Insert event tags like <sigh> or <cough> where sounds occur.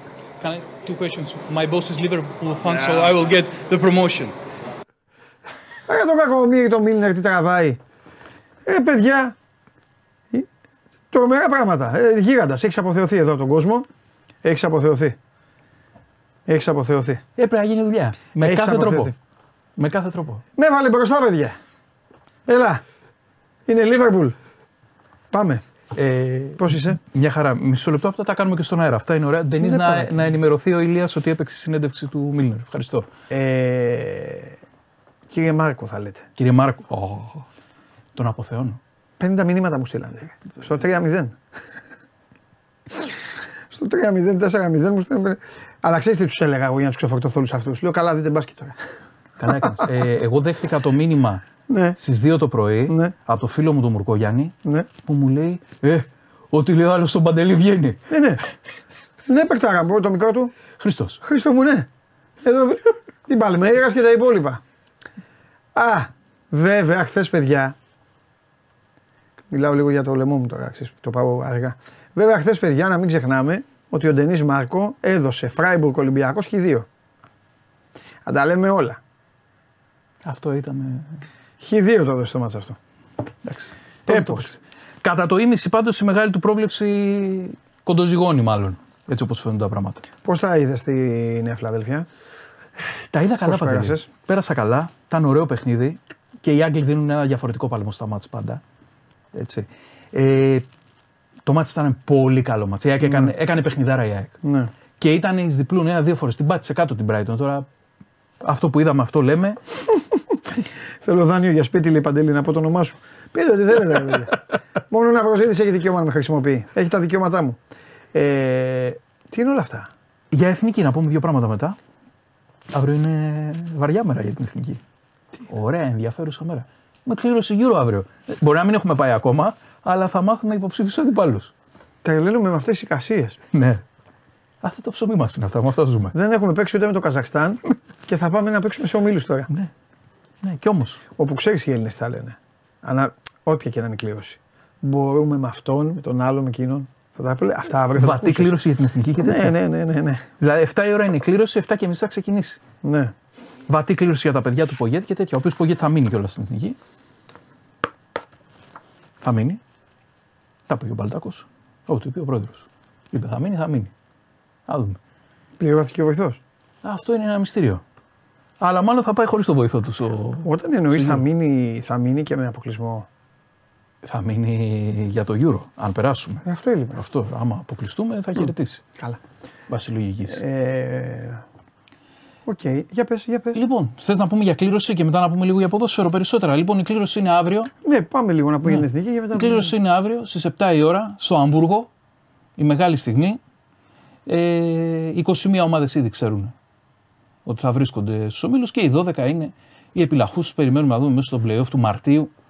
Can I, two questions; My boss is Liverpool fan, so I will get the promotion. Άρα το κακομίρι το Μίλνερ τι τραβάει. Ε, παιδιά, ε, τρομερά πράγματα. Ε, γίγαντας, έχεις αποθεωθεί εδώ τον κόσμο. Έχεις αποθεωθεί. Έχεις αποθεωθεί. Ε, πρέπει να γίνει δουλειά. Με Έχεις κάθε αποθεωθεί. τρόπο. Με κάθε τρόπο. Με έβαλε μπροστά, παιδιά. Έλα. Είναι Λίβερπουλ. Πάμε. Ε, Πώς είσαι; μια χαρά. Μισό λεπτό αυτά τα κάνουμε και στον αέρα. Αυτά είναι ωραία. Δεν Δεν να, πάμε. να ενημερωθεί ο Ηλίας ότι έπαιξε συνέντευξη του Μίλνερ. Ευχαριστώ. Ε, κύριε Μάρκο, θα λέτε. Κύριε Μάρκο. Ω, τον αποθεώνω. 50 μηνύματα μου στείλανε. Στο 3-0. Στο 3-0, 4-0 μου στείλανε. Αλλά ξέρεις τι τους έλεγα εγώ για να τους ξεφορτωθώ όλους αυτούς. Λέω καλά, δείτε μπάσκετ τώρα. Καλά έκανες. ε, εγώ δέχτηκα το μήνυμα Ναι, στις 2 το πρωί Ναι. από το φίλο μου τον Μουρκογιάννη ναι. που μου λέει Ε, ό,τι λέει ο άλλος στον Παντελή βγαίνει. Ναι, ναι. Ναι, παιχτάρα μου, το μικρό του. Χριστός. Χρήστο μου, ναι. Εδώ την Παλμέιρα και τα υπόλοιπα. Α, βέβαια, χθες παιδιά. Μιλάω λίγο για το λαιμό μου τώρα, ξέρεις, το πάω αργά. Βέβαια, χθες παιδιά, να μην ξεχνάμε ότι ο Ντενής Μάρκο έδωσε Φράιμπουργκ Ολυμπιακός χ 2. Αν τα λέμε όλα. Αυτό ήταν. Χ 2 το έδωσε το μάτσα αυτό. Εντάξει. Ε, Τότε το πώς. έπαιξε. Κατά το ίμιση πάντως η μεγάλη του πρόβλεψη κοντοζυγώνει μάλλον. Έτσι όπως φαίνονται τα πράγματα. Πώς τα είδες στη Νέα Φιλαδέλφια; Τα είδα καλά Πώς Παντελή. πέρασες; Πέρασα καλά. Ήταν ωραίο παιχνίδι και οι Άγγλοι δίνουν ένα διαφορετικό παλμό στα μάτς πάντα. Έτσι. Ε, το μάτς ήταν πολύ καλό μάτς. Η ΑΕΚ έκανε, έκανε παιχνιδάρα η ΑΕΚ. Ναι. Και ήταν εις διπλούν ένα-δύο φορές. Την πάτησε κάτω την Brighton. Τώρα αυτό που είδαμε αυτό λέμε. Θέλω δάνειο για σπίτι, λέει Παντελή, να πω το όνομά σου. Πείτε ό,τι θέλετε, ρε παιδιά. <laughs> Μόνο να προσέδει έχει δικαίωμα να με χρησιμοποιεί. Έχει τα δικαιώματά μου. Ε, τι είναι όλα αυτά; Για εθνική να πούμε δύο πράγματα μετά. Αύριο είναι βαριά μέρα για την εθνική. Ωραία, ενδιαφέρουσα μέρα. Με κλήρωση γύρω αύριο. Ε, Μπορεί να μην έχουμε πάει ακόμα, αλλά θα μάθουμε υποψήφιου αντιπάλους. Τρελαίνουμε με αυτές τις εικασίες. Ναι. Αυτό το ψωμί μας είναι αυτά, με αυτά ζούμε. Δεν έχουμε παίξει ούτε με το Καζακστάν <laughs> και θα πάμε να παίξουμε σε ομίλους τώρα. Ναι. Ναι, κι όμως. Όπου ξέρεις οι Έλληνες τα λένε. Ανα, όποια και να είναι η κλήρωση. Μπορούμε με αυτόν, με τον άλλο, με εκείνον. Θα τα πει, αυτά αύριο θα τα Βατή ακούσεις. κλήρωση για την εθνική και Ναι, τέτοια. ναι, ναι, ναι, ναι. Δηλαδή 7 η ώρα είναι η κλήρωση, 7 και μισή θα ξεκινήσει. ναι. Βατή κλήρωση για τα παιδιά του Πογέτη και τέτοια. Ο οποίος Πογέτη θα μείνει κιόλας στην εθνική. Θα μείνει. Τα είπε και ο Μπαλτάκος. Ό,τι είπε ο πρόεδρος. Είπε θα μείνει, θα μείνει. Θα δούμε. Πληρώθηκε ο βοηθός. Αυτό είναι ένα μυστήριο. Αλλά μάλλον θα πάει χωρίς το βοηθό του. Ο... Όταν εννοείς θα Σίγουρα. μείνει, θα μείνει και με αποκλεισμό. Θα μείνει για το Euro, αν περάσουμε. Ε, αυτό έλειπε. Αυτό, άμα αποκλειστούμε, θα χαιρετήσει. Καλά. Βάσει λογική. Ε, Οκ, για πες, για πες. Λοιπόν, θες να πούμε για κλήρωση και μετά να πούμε λίγο για ποδόσφαιρο περισσότερα. Λοιπόν, η κλήρωση είναι αύριο. Ναι, πάμε λίγο να πούμε για την εθνική και μετά. Η κλήρωση είναι αύριο στις 7 η ώρα στο Αμβούργο. Η μεγάλη στιγμή. Ε, 21 ομάδες ήδη ξέρουν ότι θα βρίσκονται στους ομίλους και οι 12 είναι οι επιλαχούς. Περιμένουμε να δούμε μέσα στο playoff του Μαρτίου